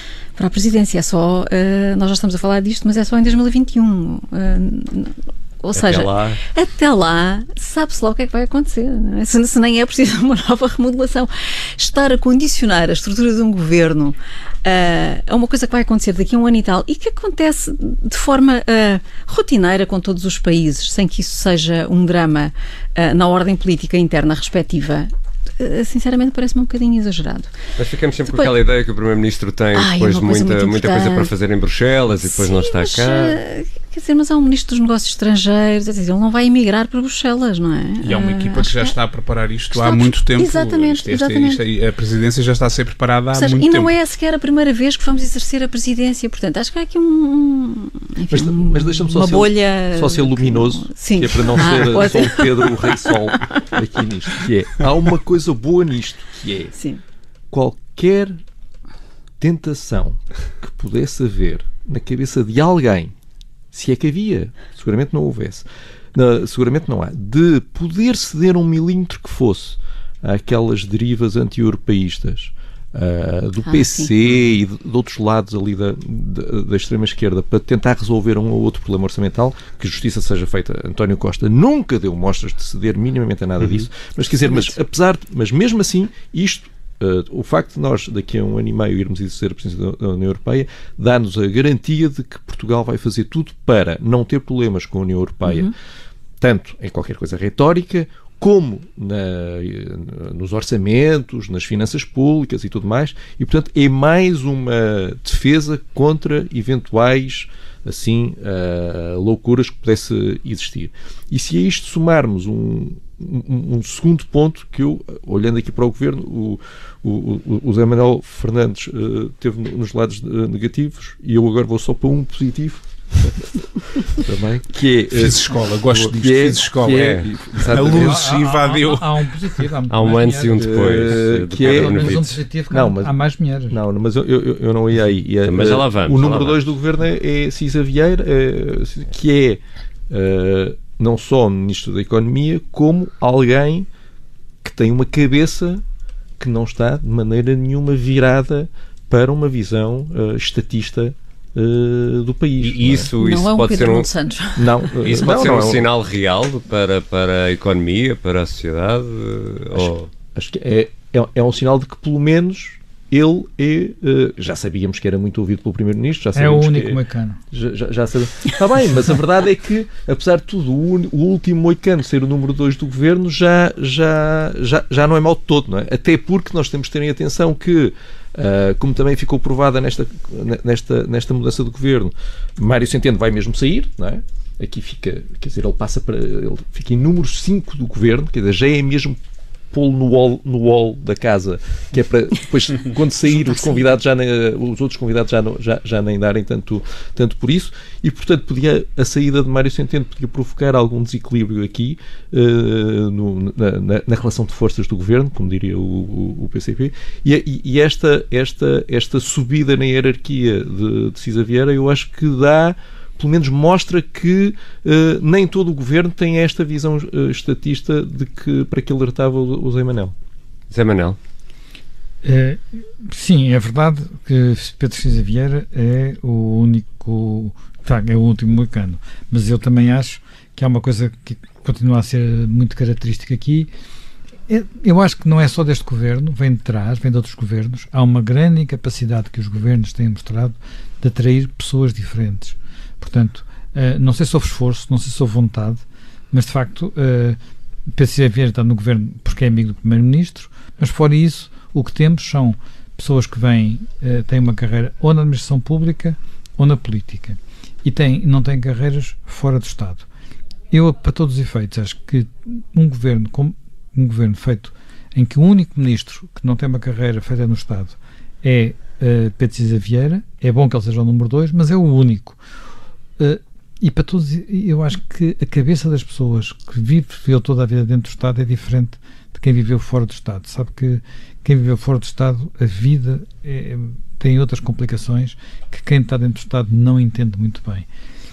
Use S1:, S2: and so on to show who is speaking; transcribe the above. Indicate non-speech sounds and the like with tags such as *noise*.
S1: para a presidência. É só. Uh, nós já estamos a falar disto, mas é só em 2021. Uh, ou
S2: até
S1: seja,
S2: lá.
S1: até lá, sabe-se lá o que é que vai acontecer. É? Se, se, nem é preciso *laughs* uma nova remodelação. Estar a condicionar a estrutura de um governo uh, a uma coisa que vai acontecer daqui a um ano e tal e que acontece de forma uh, rotineira com todos os países, sem que isso seja um drama uh, na ordem política interna respectiva, sinceramente parece-me um bocadinho exagerado.
S2: Mas ficamos sempre depois... com aquela ideia que o Primeiro-Ministro tem Ai, depois muita, muita coisa para fazer em Bruxelas e depois
S1: Sim,
S2: não está
S1: mas,
S2: cá.
S1: Quer dizer, mas há um Ministro dos Negócios Estrangeiros, dizer, ele não vai emigrar para Bruxelas, não é?
S3: E há uma equipa que já está a preparar isto há muito tempo.
S1: Exatamente,
S3: isto,
S1: exatamente.
S3: Isto, a presidência já está a ser preparada há
S1: seja,
S3: muito
S1: tempo.
S3: E
S1: não é sequer a primeira vez que vamos exercer a presidência, portanto, acho que há aqui um. Enfim,
S4: mas, mas deixa-me só,
S1: uma
S4: ser,
S1: bolha
S4: só ser luminoso,
S1: Sim.
S4: que é para não
S1: ah,
S4: ser só o Pedro o Rei Sol aqui nisto. Que é, há uma coisa boa nisto, que é
S1: Sim.
S4: qualquer tentação que pudesse haver na cabeça de alguém se é que havia, seguramente não houvesse, não, seguramente não há, de poder ceder um milímetro que fosse àquelas derivas anti-europeístas uh, do ah, PC sim. e de, de, outros lados ali da, da, da extrema-esquerda para tentar resolver um ou outro problema orçamental, que justiça seja feita. António Costa nunca deu mostras de ceder minimamente a nada uhum. disso, mas quer dizer, mas apesar, de, mas mesmo assim, isto uh, o facto de nós, daqui a um ano e meio, irmos exercer a presidência da União Europeia, dá-nos a garantia de que Portugal vai fazer tudo para não ter problemas com a União Europeia, uhum. tanto em qualquer coisa retórica, como na, nos orçamentos, nas finanças públicas e tudo mais, e portanto é mais uma defesa contra eventuais assim uh, loucuras que pudesse existir. E se a isto somarmos um, um, um, segundo ponto que eu, olhando aqui para o governo, o, o, o Zé Manuel Fernandes uh, teve nos lados uh, negativos e eu agora vou só para um positivo *laughs* também, que é,
S3: fiz escola, gosto disto, é, fiz escola. É,
S5: é, a luz invadiu. Há, há, há, um positivo, há,
S2: há um antes e um depois. Uh,
S5: que é, mas um positivo não, mas, há mais mulheres.
S4: Não, mas eu, eu, eu não ia aí. Ia,
S2: mas já lá vamos.
S4: O número 2 do governo é, é Cisa Vieira, é, que é uh, não só Ministro da Economia, como alguém que tem uma cabeça que não está de maneira nenhuma virada para uma visão uh, estatista uh, do país.
S2: E é? isso, isso
S1: não
S2: pode
S1: é um
S2: ser um
S1: Santos.
S4: Não, *laughs*
S2: isso
S4: não,
S2: pode
S4: não,
S2: ser um não. sinal real para, para a economia, para a sociedade?
S4: Acho, ou... acho que é, é, é um sinal de que pelo menos ele é. Uh, já sabíamos que era muito ouvido pelo Primeiro-Ministro.
S5: É o único que, moicano.
S4: Já, já, já sabemos. Está bem, mas a verdade é que, apesar de tudo, o, o último moicano ser o número 2 do governo já, já, já, já não é mau de todo, não é? Até porque nós temos de ter em atenção que Uh, como também ficou provada nesta, nesta, nesta mudança do governo, Mário Centeno vai mesmo sair, não é? Aqui fica, quer dizer, ele passa para. ele fica em número 5 do governo, quer dizer, já é mesmo pô-lo no wall, no wall da casa, que é para depois, quando sair, os convidados já, os outros convidados já, não, já, já nem darem tanto, tanto por isso, e portanto podia, a saída de Mário Centeno podia provocar algum desequilíbrio aqui uh, no, na, na, na, relação de forças do governo, como diria o, o, o PCP, e, e, esta, esta, esta subida na hierarquia de, de Cisa Vieira eu acho que dá pelo menos mostra que uh, nem todo o governo tem esta visão uh, estatista de que para que alertava o, o Zé Manel.
S2: Zé Manel.
S5: É, sim, é verdade que Pedro Cisa Vieira é o único, tá, é o último moicano, mas eu também acho que há uma coisa que continua a ser muito característica aqui. É, eu acho que não é só deste governo, vem de trás, vem de outros governos. Há uma grande incapacidade que os governos têm mostrado de atrair pessoas diferentes. Portanto, uh, não sei se houve esforço, não sei se houve vontade, mas de facto, uh, PCC Vieira está no governo porque é amigo do Primeiro-Ministro, mas fora isso, o que temos são pessoas que vêm, uh, têm uma carreira ou na administração pública ou na política e têm, não têm carreiras fora do Estado. Eu, para todos os efeitos, acho que um governo, como um governo feito em que o único ministro que não tem uma carreira feita no Estado é uh, Pedro Cisa Vieira, é bom que ele seja o número 2, mas é o único. Uh, e para todos, eu acho que a cabeça das pessoas que viveu toda a vida dentro do Estado é diferente de quem viveu fora do Estado. Sabe que quem viveu fora do Estado, a vida é, tem outras complicações que quem está dentro do Estado não entende muito bem.